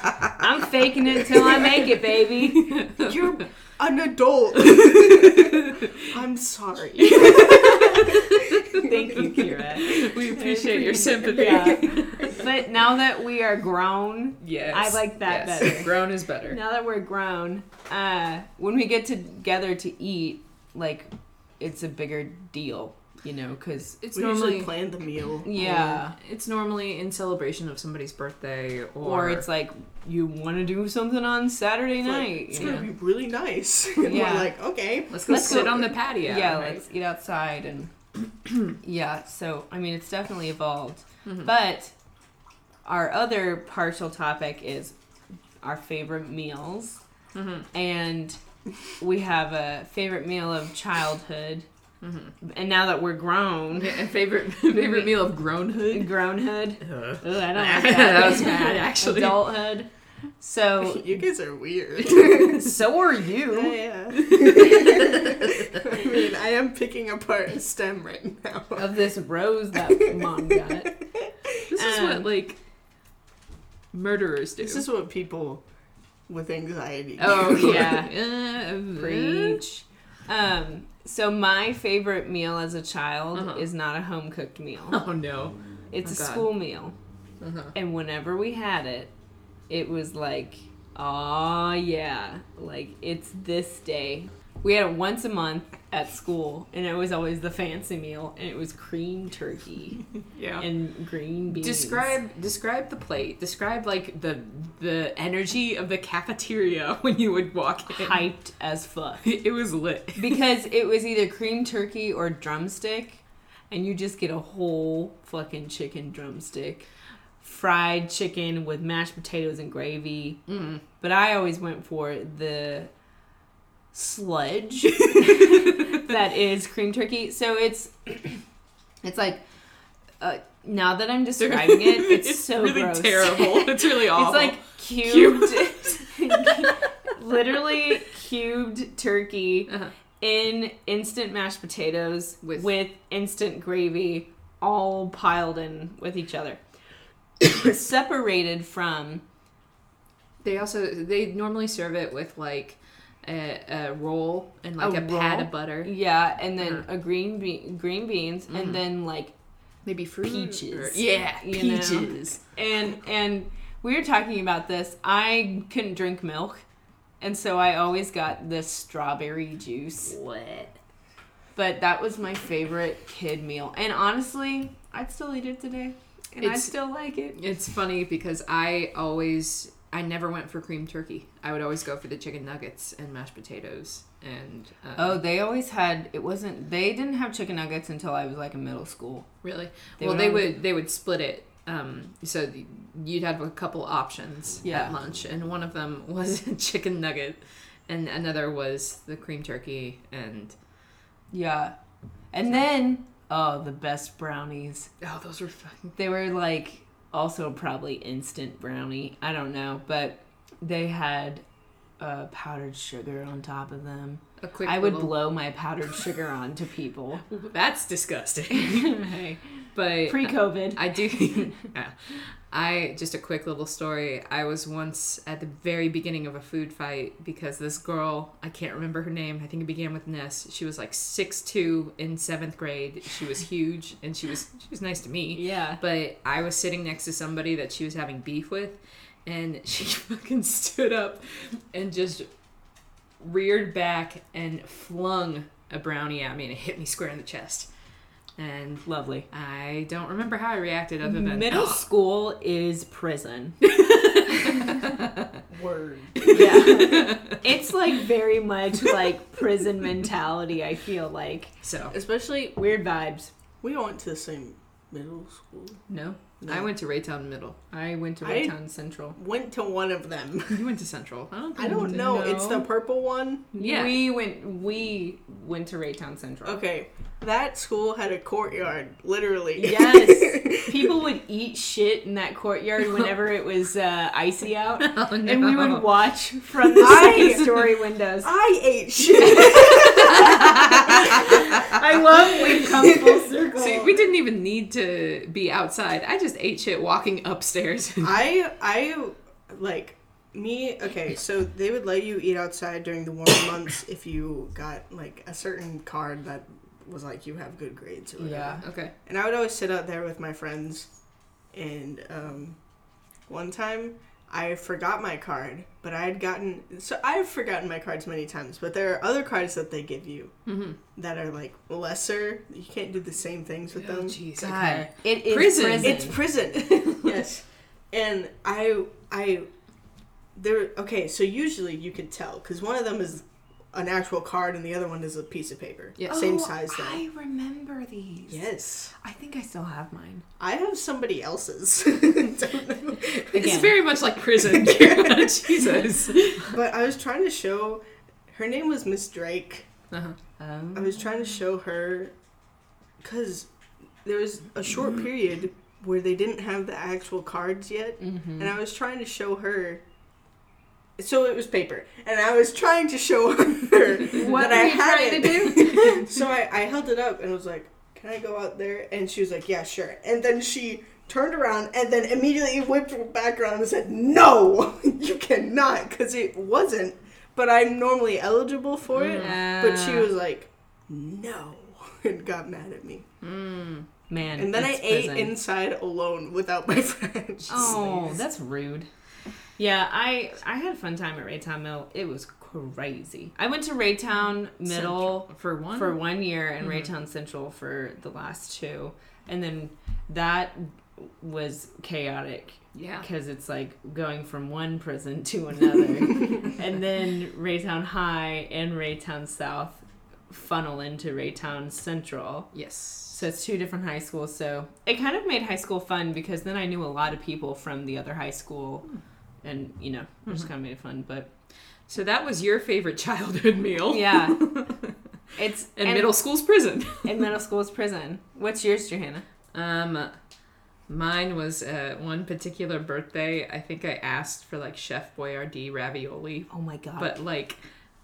I'm faking it till I make it, baby. You're an adult. I'm sorry. Thank you, Kira. we appreciate your sympathy. Yeah. But now that we are grown, Yes. I like that yes. better. Grown is better. Now that we're grown, uh, when we get together to eat, like, it's a bigger deal, you know, because, It's we normally uh, usually plan the meal. yeah. it's normally in celebration of somebody's birthday or, Or, it's like, you want to do something on Saturday It's like, night, it's you gonna know? be really nice. And Yeah. We're like, okay. let's go let's sit go- on the patio. Yeah, right? let's eat outside and, yeah, so, I mean, it's definitely evolved. Mm-hmm. But our other partial topic is our favorite meals. Mm-hmm. And we have a favorite meal of childhood. Mm-hmm. And now that we're grown, Yeah, favorite favorite meal of grownhood. grownhood. Ugh. Ugh, I don't like that. that was bad, actually. Adulthood. So, You guys are weird. so are Yeah, you yeah. I mean, I am picking apart a stem right now. of this rose that mom Oh, got. This is Um, what like murderers do. This is what people with anxiety. oh do. yeah, Uh, Preach. Um, so my favorite meal as a child Uh-huh. is not a home cooked meal. Oh no. It's Oh, a God. school meal. Uh-huh. And whenever we had it, it was like, oh yeah, like it's this day. We had it once a month at school, and it was always the fancy meal, and it was cream turkey Yeah. and green beans. Describe describe the plate. Describe like the the energy of the cafeteria when you would walk in. hyped as fuck It was lit. because it was either cream turkey or drumstick, and you just get a whole fucking chicken drumstick, fried chicken with mashed potatoes and gravy. Mm. But I always went for the sludge that is cream turkey. So it's it's like uh, now that I'm describing it, it's, so really gross. terrible. It's really awful. It's like cubed, literally cubed turkey Uh-huh. in instant mashed potatoes With- with, instant gravy, all piled in with each other, separated from They also they normally serve it with like a, a roll and like A a, pat roll? of butter, Yeah, and then Uh-huh. Mm-hmm. a green bean, green beans, and then like maybe fruit. or- Peaches. yeah, You know? peaches. and and we were talking about this. I couldn't drink milk, and so I always got this strawberry juice. What? But that was my favorite kid meal, and honestly, I'd still eat it today, and I It's- still like it. It's funny because I always I never went for cream turkey. I would always go for the chicken nuggets and mashed potatoes and uh, Oh, they always had. It wasn't. They didn't have chicken nuggets until I was like in middle school. Really? They well, would they always- would they would split it. Um, so th- you'd have a couple options Yeah. at lunch, and one of them was a chicken nugget, and another was the cream turkey, and Yeah, and then oh, the best brownies. oh, those were fucking They were like also probably instant brownie. I don't know, but they had uh, powdered sugar on top of them. a quick. I would little- blow my powdered sugar on to people. That's disgusting. hey, But pre-COVID. I do. yeah. I just a quick little story. I was once at the very beginning of a food fight because this girl, I can't remember her name. I think it began with Ness. She was like six two in seventh grade. She was huge, and she was she was nice to me. yeah. But I was sitting next to somebody that she was having beef with, and she fucking stood up and just reared back and flung a brownie at me, and it hit me square in the chest. And Lovely. I don't remember how I reacted other than oh, Middle school is prison. Word. Yeah. it's like very much like prison mentality, I feel like. so Especially weird vibes. We all went to the same middle school. no, No. I went to Raytown Middle. I went to I- Raytown Central. Went to one of them. You went to Central. I don't. I don't know. It's the No. purple one. Yeah. We went we went to Raytown Central. Okay, that school had a courtyard, literally. Yes. People would eat shit in that courtyard whenever it was uh, icy out. Oh, no. And we would watch from the I- second story windows. I ate shit. I love when we come full circle. See, we didn't even need to be outside. I just ate shit walking upstairs. I I like me. Okay, so they would let you eat outside during the warm months if you got like a certain card that was like you have good grades or whatever. Yeah. okay. And I would always sit out there with my friends. And um, one time I forgot my card, but I had gotten. So I've forgotten my cards many times, but there are other cards that they give you that are like lesser. You can't do the same things with them. jeez. God, it is Prison. prison. It's prison. yes. And I I there okay, so usually you could tell cuz one of them is an actual card and the other one is a piece of paper. Yeah. Same Oh, size though. I remember these. Yes. I think I still have mine. I have somebody else's. Don't know. It's Again. very much like prison. Jesus. But I was trying to show her name was Miss Drake. Uh-huh. I was trying to show her cuz there was a Mm-hmm. short period where they didn't have the actual cards yet. mm-hmm. and I was trying to show her. So it was paper, and I was trying to show her What that were I you had trying it. to so I, I held it up and was like, "Can I go out there?" And she was like, "Yeah, sure." And then she turned around and then immediately whipped back around and said, "No, you cannot," because it wasn't. But I'm normally eligible for it. Mm. But she was like, "No," and got mad at me. man. And then it's I ate prison. inside alone without my friends. Oh, that's rude. Yeah, I I had a fun time at Raytown Mill. It was crazy. I went to Raytown Middle Mm, Central. for one. Mm-hmm. for one year and Raytown Central for the last two, and then that was chaotic yeah. because it's like going from one prison to another, and then Raytown High and Raytown South funnel into Raytown Central. Yes. So it's two different high schools. So it kind of made high school fun because then I knew a lot of people from the other high school, and you know, it just kind of made it fun. But So that was your favorite childhood meal. yeah, it's And, middle school's prison. and middle school is prison. What's yours, Johanna? Um, mine was uh, one particular birthday. I think I asked for like Chef Boyardee ravioli, Oh my god! but like